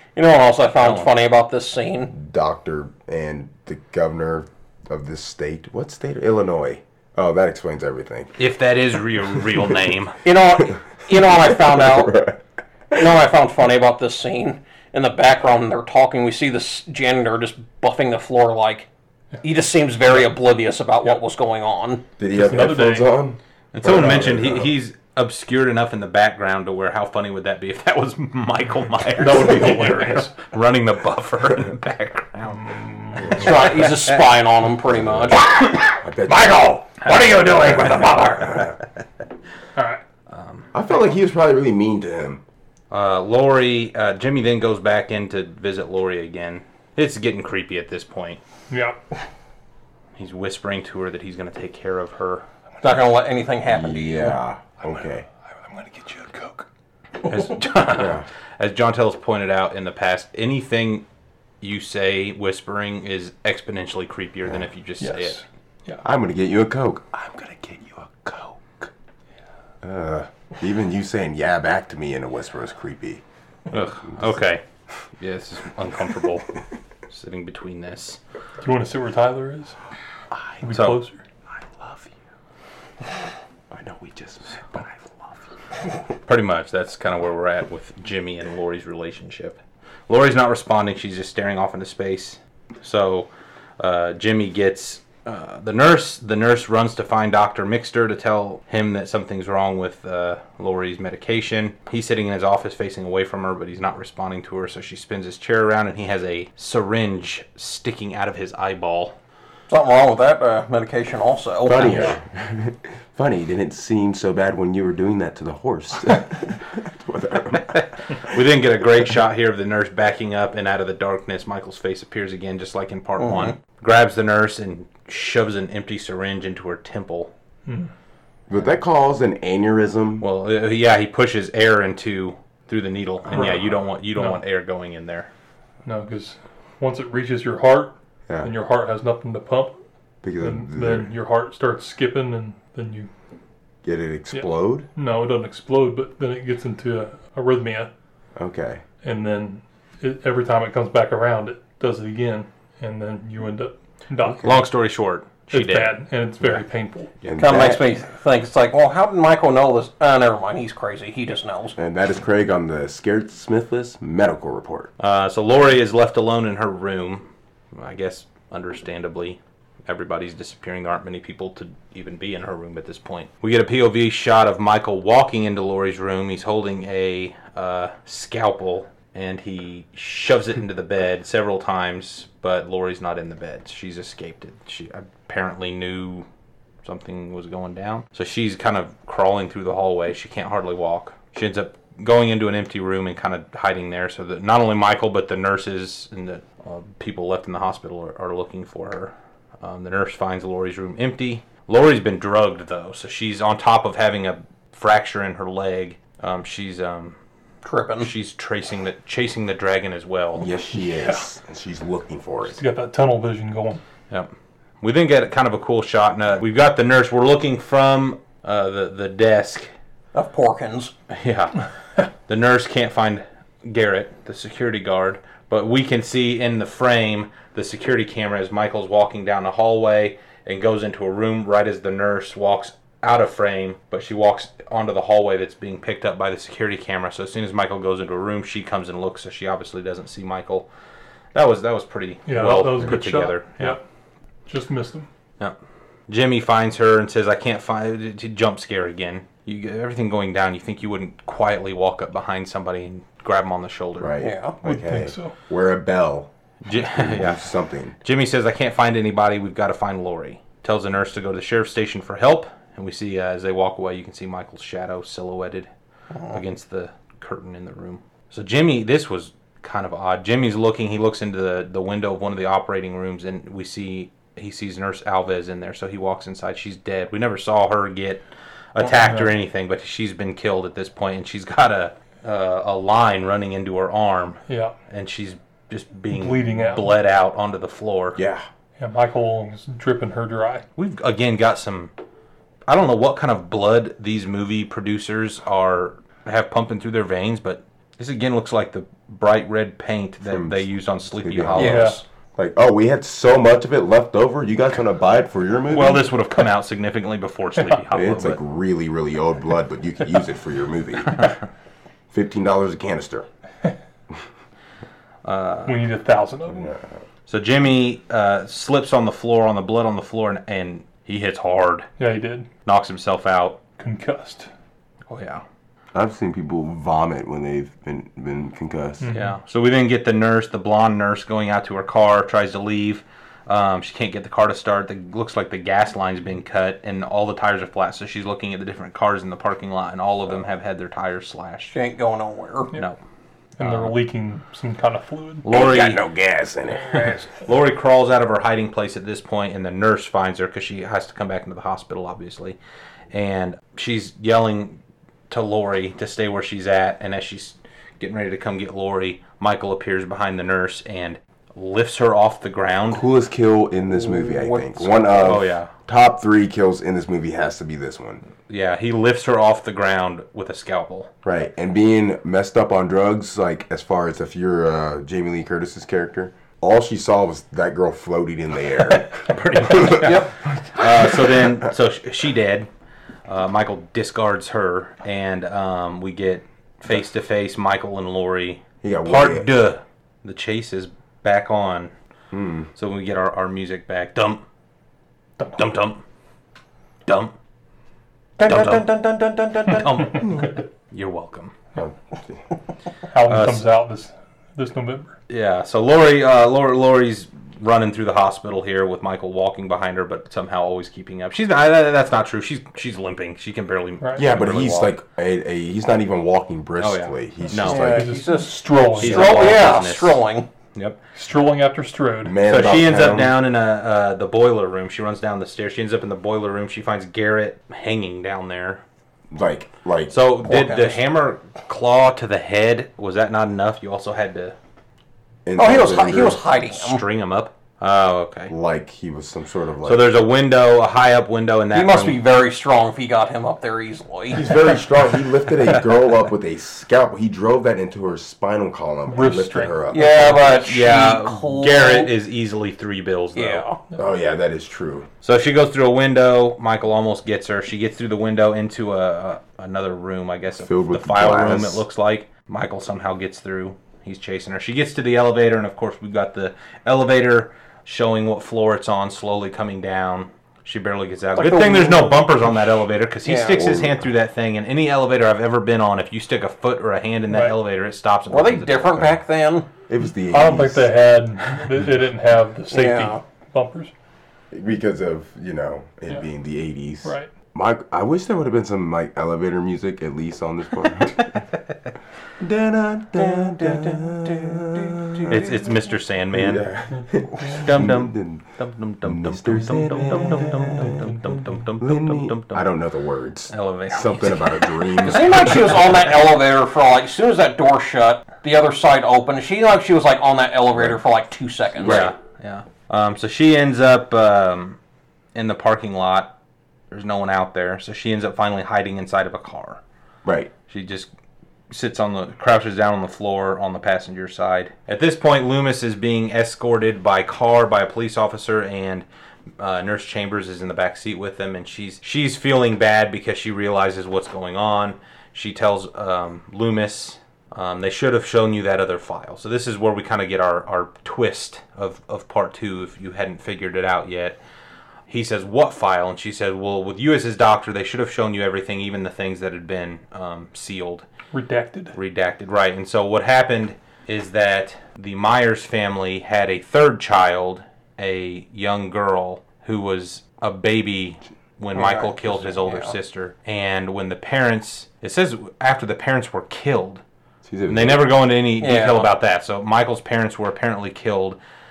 You know what else I found funny about this scene? doctor and the governor of this state. What state? Illinois. Oh, that explains everything. If that is your real name. You know, you know what I found out. You know what I found funny about this scene? In the background, when they're talking. We see this janitor just buffing the floor like he just seems very oblivious about what was going on. Did he have another headphones day. on? And someone Or no, mentioned no. he, he's obscured enough in the background to where how funny would that be if that was Michael Myers? That would be hilarious. running the buffer in the background. He's, trying, he's just spying on him pretty much. I bet Michael, what are you doing with the buffer? All right. I felt like he was probably really mean to him. Uh, Lori, uh, Jimmy then goes back in to visit Lori again. It's getting creepy at this point. Yeah. He's whispering to her that he's going to take care of her. Not gonna let anything happen to you. Yeah. Okay. I'm going to get you a Coke. As John, as John Tell has pointed out in the past, anything you say whispering is exponentially creepier than if you just say Yes. it. I'm gonna get you a coke. I'm gonna get you a coke. Uh, even you saying "yeah" back to me in a whisper is creepy. Ugh, okay. Yeah, this is uncomfortable sitting between this. Do you want to see where Tyler is? We'll be So- closer. I love you. I know we just met, but I love you. Pretty much, that's kind of where we're at with Jimmy and Lori's relationship. Lori's not responding, she's just staring off into space. So, uh, Jimmy gets uh, the nurse. The nurse runs to find Dr. Mixter to tell him that something's wrong with uh, Lori's medication. He's sitting in his office facing away from her, but he's not responding to her, so she spins his chair around and he has a syringe sticking out of his eyeball. Something wrong with that uh, medication also. Funny, huh? funny. Didn't seem so bad when you were doing that to the horse. We then get a great shot here of the nurse backing up, and out of the darkness, Michael's face appears again, just like in Mm-hmm. part one. Grabs the nurse and shoves an empty syringe into her temple. Would that cause an aneurysm? Well, uh, yeah, he pushes air into through the needle, and yeah, you don't want you don't want air going in there. No, because once it reaches your heart Yeah. and your heart has nothing to pump, because of then, the- then your heart starts skipping and then you. did it explode? No, it doesn't explode, but then it gets into a arrhythmia. Okay. And then it, every time it comes back around, it does it again. And then you end up dying. Long story short, she it's did. bad and it's very painful. And Kind of that- makes me think it's like, well, how did Michael know this? Uh, never mind, he's crazy. He just knows. And that is Craig on the Scared Smithless medical report. Uh, so Lori is left alone in her room. I guess, understandably, everybody's disappearing. There aren't many people to even be in her room at this point. We get a POV shot of Michael walking into Lori's room. He's holding a uh, scalpel and he shoves it into the bed several times, but Lori's not in the bed. She's escaped it. She apparently knew something was going down. So she's kind of crawling through the hallway. She can't hardly walk. She ends up going into an empty room and kind of hiding there so that not only Michael, but the nurses and the uh, people left in the hospital are, are looking for her. Um, the nurse finds Lori's room empty. Lori's been drugged though, so she's on top of having a fracture in her leg. Um, she's um, Tripping. she's tracing the chasing the dragon as well. Yes, she is, and she's looking for it. You got that tunnel vision going. Yep. We then get kind of a cool shot. And, uh, we've got the nurse. We're looking from uh, the the desk. Of Porkins. Yeah. the nurse can't find Garrett, the security guard, but we can see in the frame the security camera as Michael's walking down a hallway and goes into a room right as the nurse walks out of frame, but she walks onto the hallway that's being picked up by the security camera. So as soon as Michael goes into a room, she comes and looks, so she obviously doesn't see Michael. That was that was pretty Yeah, well that was a put good together. shot. Yep. Just missed him. Yeah. Jimmy finds her and says, "I can't find." it," to Jump scare again. You get everything going down. You think you wouldn't quietly walk up behind somebody and grab them on the shoulder. Right. Yeah. Would Okay. think so. We're a bell. Ji- yeah. Something. Jimmy says, "I can't find anybody. We've got to find Lori." Tells the nurse to go to the sheriff's station for help. And we see uh, as they walk away, you can see Michael's shadow silhouetted against the curtain in the room. So Jimmy, this was kind of odd. Jimmy's looking. He looks into the the window of one of the operating rooms, and we see he sees Nurse Alves in there. So he walks inside. She's dead. We never saw her get attacked or anything, but she's been killed at this point, and she's got a uh, a line running into her arm Yeah. and she's just being Bleeding out. bled out onto the floor. Yeah. Yeah, Michael is dripping her dry. We've again got some. I don't know what kind of blood these movie producers are have pumping through their veins, but this again looks like the bright red paint that they used on Sleepy Sleepy Hollow. Hollow. Yeah. Like, oh, we had so much of it left over. You guys want to buy it for your movie? Well, this would have come out significantly before Sleepy Hollow. It's like but- really, really old blood, but you can use it for your movie. Fifteen dollars a canister. Oh, We need a thousand of them. so Jimmy uh, slips on the floor, on the blood on the floor, and, and he hits hard, Yeah, he did. knocks himself out. Concussed. Oh yeah. I've seen people vomit when they've been been concussed. Mm-hmm. Yeah. So we then get the nurse, the blonde nurse, going out to her car, tries to leave. Um, she can't get the car to start. The, looks like the gas line's been cut and all the tires are flat. So she's looking at the different cars in the parking lot, and all of them have had their tires slashed. She ain't going nowhere. No. And Uh, they're leaking some kind of fluid. Lori, Got no gas in it. Lori crawls out of her hiding place at this point, and the nurse finds her because she has to come back into the hospital, obviously. And she's yelling to Lori to stay where she's at. And as she's getting ready to come get Lori, Michael appears behind the nurse and lifts her off the ground. Coolest kill in this movie, I What's- think. One of Oh, yeah. top three kills in this movie has to be this one. Yeah, he lifts her off the ground with a scalpel. Right, and being messed up on drugs, like as far as if you're uh, Jamie Lee Curtis's character, all she saw was that girl floating in the air. Pretty much. yep. Uh, so then, so sh- she dead. Uh, Michael discards her, and um, we get face to face Michael and Lori. He got Part wet. deux. The chase is back on. So we get our, our music back. Dump. Dump, dump, dump. Dump. Dun, Dump. You're welcome. Um, Album uh, comes out this this November. Yeah, so Lori, uh, Lori, Lori's running through the hospital here with Michael walking behind her, but somehow always keeping up. She's I, that- that's not true. She's she's limping. She can barely. Right. yeah, but Really he's walk. like a, a, he's not even walking briskly. He's Oh, No. just Yeah, like Uh, he's just Strolling. He's stroll, all yeah, business. strolling. Yep. Strolling after Strode. man. So about she ends up town. down in a uh, the boiler room. She runs down the stairs. She ends up in the boiler room. She finds Garrett hanging down there. like like So did the Hawkeyes. hammer claw to the head? Was that not enough? You also had to And Oh, he was Alexander, hi- he was hiding him. string him up. Oh, okay. like he was some sort of like So there's a window, a high up window in that. He must room. be very strong if he got him up there easily. He's very strong. He lifted a girl up with a scalpel. He drove that into her spinal column and Wrist lifted strength. her up. yeah, but she Yeah, clo- Garrett is easily three bills though. Yeah, Oh yeah, that is true. So she goes through a window. Michael almost gets her. She gets through the window into a, a another room, I guess, Filled the with file glass. room. It looks like Michael somehow gets through. He's chasing her. She gets to the elevator, and of course we've got the elevator showing what floor it's on, slowly coming down. She barely gets out. Good the- thing there's no bumpers on that elevator because he Yeah. sticks his hand through that thing. And any elevator I've ever been on, if you stick a foot or a hand in that Right. elevator, it stops. And were they opens the door. different back then? It was the I don't think 80s. they had. They, they didn't have the safety Yeah. bumpers. because of you know it Yeah. being the eighties. Right. My, I wish there would have been some like elevator music at least on this part. you It's it's Mr. Sandman. Yeah. Dum dum. Then Dum dum dum dum Mr. dum dum dum dum dum dum dum dum dum let dum me- dum dum dum. I don't know the words. Elevator. Something about a dream. Seemed like she was on that elevator for like as soon as that door shut, the other side opened. She like she was like on that elevator for like two seconds. Yeah, yeah. Um, so she ends up um, in the parking lot. There's no one out there, so she ends up finally hiding inside of a car. right. She just sits on the crouches down on the floor on the passenger side. At this point, Loomis is being escorted by car by a police officer and. Uh, Nurse Chambers is in the back seat with them, and she's she's feeling bad because she realizes what's going on. She tells um, Loomis um, they should have shown you that other file. So this is where we kind of get our, our twist of, of part two if you hadn't figured it out yet. He says, what file? And she says, well, with you as his doctor, they should have shown you everything, even the things that had been um, sealed, redacted. redacted. Right. And so what happened is that the Myers family had a third child, a young girl who was a baby when Michael killed his older sister. And when the parents, it says after the parents were killed, She's a- and they never go into any Yeah. detail about that. So Michael's parents were apparently killed.